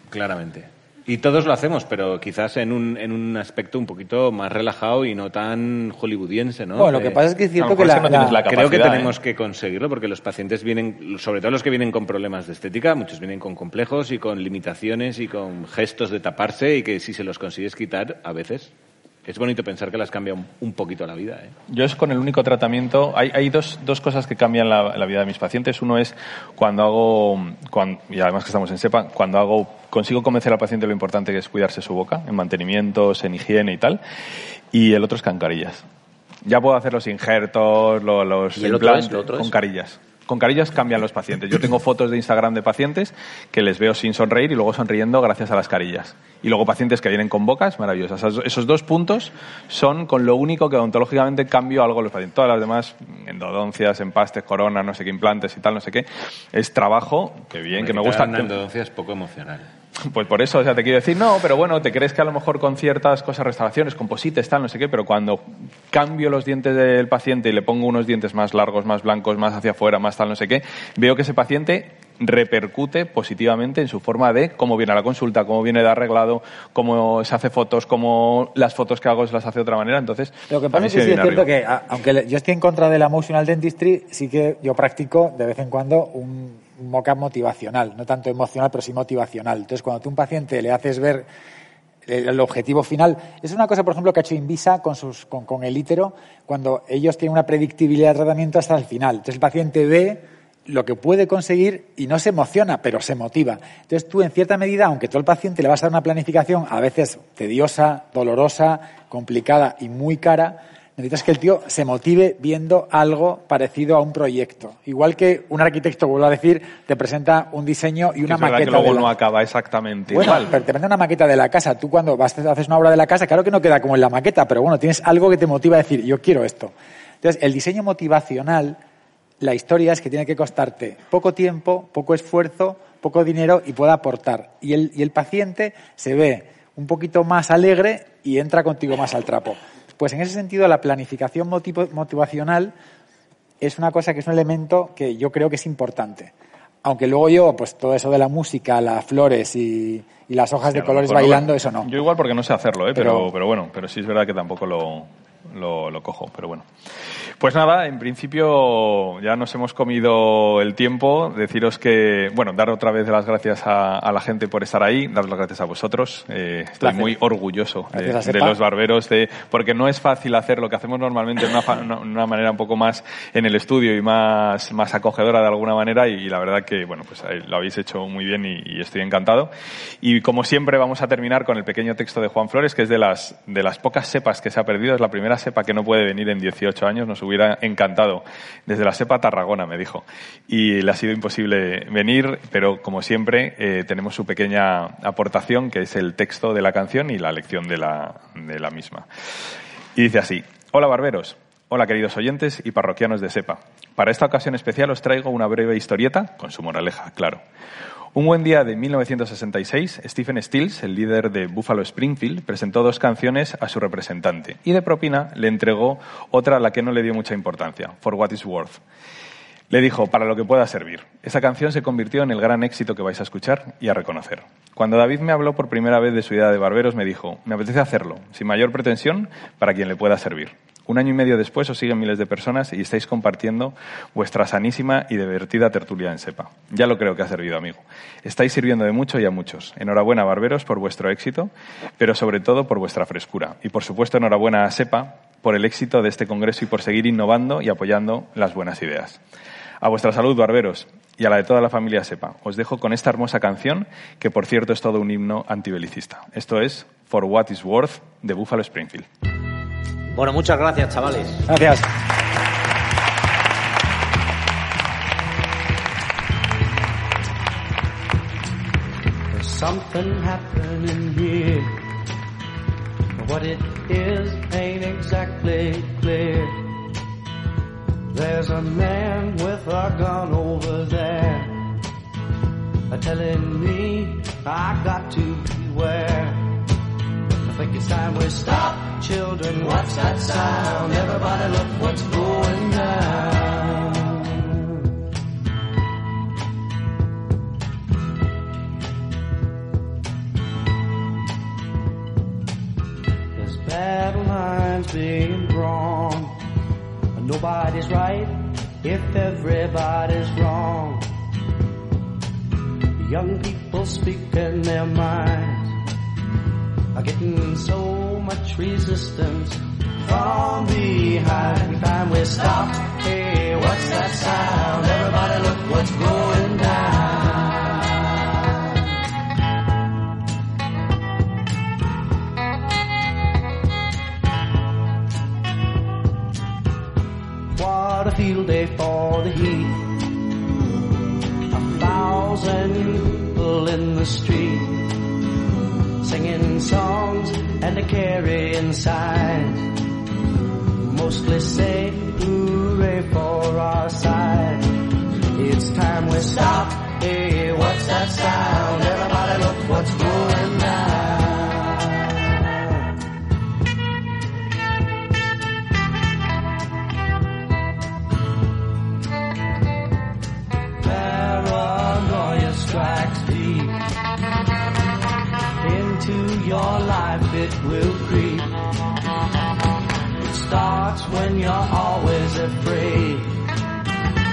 claramente. Y todos lo hacemos, pero quizás en un, en un aspecto un poquito más relajado y no tan hollywoodiense, ¿no? Bueno, lo Eh, que pasa es que es cierto que la, no Creo que capacidad, tenemos ¿eh? que conseguirlo porque los pacientes vienen, sobre todo los que vienen con problemas de estética, muchos vienen con complejos y con limitaciones y con gestos de taparse y que si se los consigues quitar, a veces es bonito pensar que las cambia un, un poquito la vida. ¿eh? Yo es con el único tratamiento. Hay, hay dos, dos cosas que cambian la, la vida de mis pacientes. Uno es cuando hago, cuan- y además que estamos en SEPA, cuando hago, consigo convencer al paciente lo importante que es cuidarse su boca, en mantenimientos, en higiene y tal. Y el otro es con carillas. Ya puedo hacer los injertos, lo- los ¿Y el otro implantes es? ¿Lo otro con es? carillas. Con carillas cambian los pacientes. Yo tengo fotos de Instagram de pacientes que les veo sin sonreír y luego sonriendo gracias a las carillas. Y luego pacientes que vienen con bocas maravillosas. Esos, dos puntos son con lo único que odontológicamente cambio algo en los pacientes. Todas las demás, endodoncias, empastes, coronas, no sé qué, implantes y tal, no sé qué, es trabajo que bien, que me gusta. Una endodoncia es poco emocional. Pues por eso, o sea, te quiero decir, no, pero bueno, te crees que a lo mejor con ciertas cosas, restauraciones, composites, tal, no sé qué, pero cuando cambio los dientes del paciente y le pongo unos dientes más largos, más blancos, más hacia afuera, más tal, no sé qué, veo que ese paciente repercute positivamente en su forma de cómo viene a la consulta, cómo viene de arreglado, cómo se hace fotos, cómo las fotos que hago se las hace de otra manera. Entonces, Lo que pasa es que sí es cierto que, aunque yo estoy en contra de la emotional dentistry, sí que yo practico de vez en cuando un, un mock-up motivacional, no tanto emocional, pero sí motivacional. Entonces, cuando tú a un paciente le haces ver el, el objetivo final, es una cosa, por ejemplo, que ha hecho Invisa con, sus, con, con el ítero, cuando ellos tienen una predictibilidad de tratamiento hasta el final. Entonces, el paciente ve lo que puede conseguir y no se emociona, pero se motiva. Entonces tú, en cierta medida, aunque tú al paciente le vas a dar una planificación a veces tediosa, dolorosa, complicada y muy cara, necesitas que el tío se motive viendo algo parecido a un proyecto. Igual que un arquitecto, vuelvo a decir, te presenta un diseño y una es maqueta. que luego de la- no acaba exactamente Bueno, igual. pero te presenta una maqueta de la casa. Tú cuando vas, haces una obra de la casa, claro que no queda como en la maqueta, pero bueno, tienes algo que te motiva a decir, yo quiero esto. Entonces, el diseño motivacional, la historia es que tiene que costarte poco tiempo, poco esfuerzo, poco dinero y pueda aportar. Y el, y el paciente se ve un poquito más alegre y entra contigo más al trapo. Pues en ese sentido, la planificación motivacional es una cosa que es un elemento que yo creo que es importante. Aunque luego yo, pues todo eso de la música, las flores y, y las hojas Sí, de lo colores bailando, eso no. Yo igual porque no sé hacerlo, ¿eh? pero, Pero- pero bueno, pero sí es verdad que tampoco lo, lo, lo cojo, pero bueno. Pues nada, en principio ya nos hemos comido el tiempo. Deciros que, bueno, dar otra vez las gracias a, a la gente por estar ahí, dar las gracias a vosotros. Eh, estoy muy orgulloso de, los barberos, de, porque no es fácil hacer lo que hacemos normalmente de una, manera un poco más en el estudio y más, más acogedora de alguna manera y, la verdad que, bueno, pues lo habéis hecho muy bien y, y estoy encantado. Y como siempre vamos a terminar con el pequeño texto de Juan Flores, que es de las, de las pocas sepas que se ha perdido, es la primera sepa que no puede venir en 18 años, nos hubiera encantado. Desde la sepa Tarragona, me dijo. Y le ha sido imposible venir, pero como siempre eh, tenemos su pequeña aportación, que es el texto de la canción y la lección de la, de la misma. Y dice así, hola barberos, hola queridos oyentes y parroquianos de SEPA. Para esta ocasión especial os traigo una breve historieta, con su moraleja, claro. Un buen día de 1966, Stephen Stills, el líder de Buffalo Springfield, presentó dos canciones a su representante y de propina le entregó otra a la que no le dio mucha importancia, For What Is Worth. Le dijo, para lo que pueda servir. Esa canción se convirtió en el gran éxito que vais a escuchar y a reconocer. Cuando David me habló por primera vez de su idea de barberos, me dijo, me apetece hacerlo, sin mayor pretensión, para quien le pueda servir. Un año y medio después os siguen miles de personas y estáis compartiendo vuestra sanísima y divertida tertulia en SEPA. Ya lo creo que ha servido, amigo. Estáis sirviendo de mucho y a muchos. Enhorabuena, barberos, por vuestro éxito, pero sobre todo por vuestra frescura. Y por supuesto, enhorabuena a SEPA por el éxito de este congreso y por seguir innovando y apoyando las buenas ideas. A vuestra salud, barberos, y a la de toda la familia SEPA. Os dejo con esta hermosa canción, que por cierto es todo un himno antibelicista. Esto es For What Is Worth de Buffalo Springfield. Bueno, muchas gracias, chavales. Gracias. There's something happening here. What it is ain't exactly clear. There's a man with a gun over there. Telling me I got to beware. Think it's time we stop, children. What's that sound? Everybody look what's going down. There's battle lines being drawn. Nobody's right if everybody's wrong. Young people speaking their minds are getting so much resistance from behind. Time we stop. Hey, what's that sound? Everybody look what's going down. What a field day for the heat. A thousand people in the street singing songs and a carrying signs. Mostly say hooray for our side. It's time we stop. Hey, what's that sound? Everybody look what's going down. your life it will creep. It starts when you're always afraid.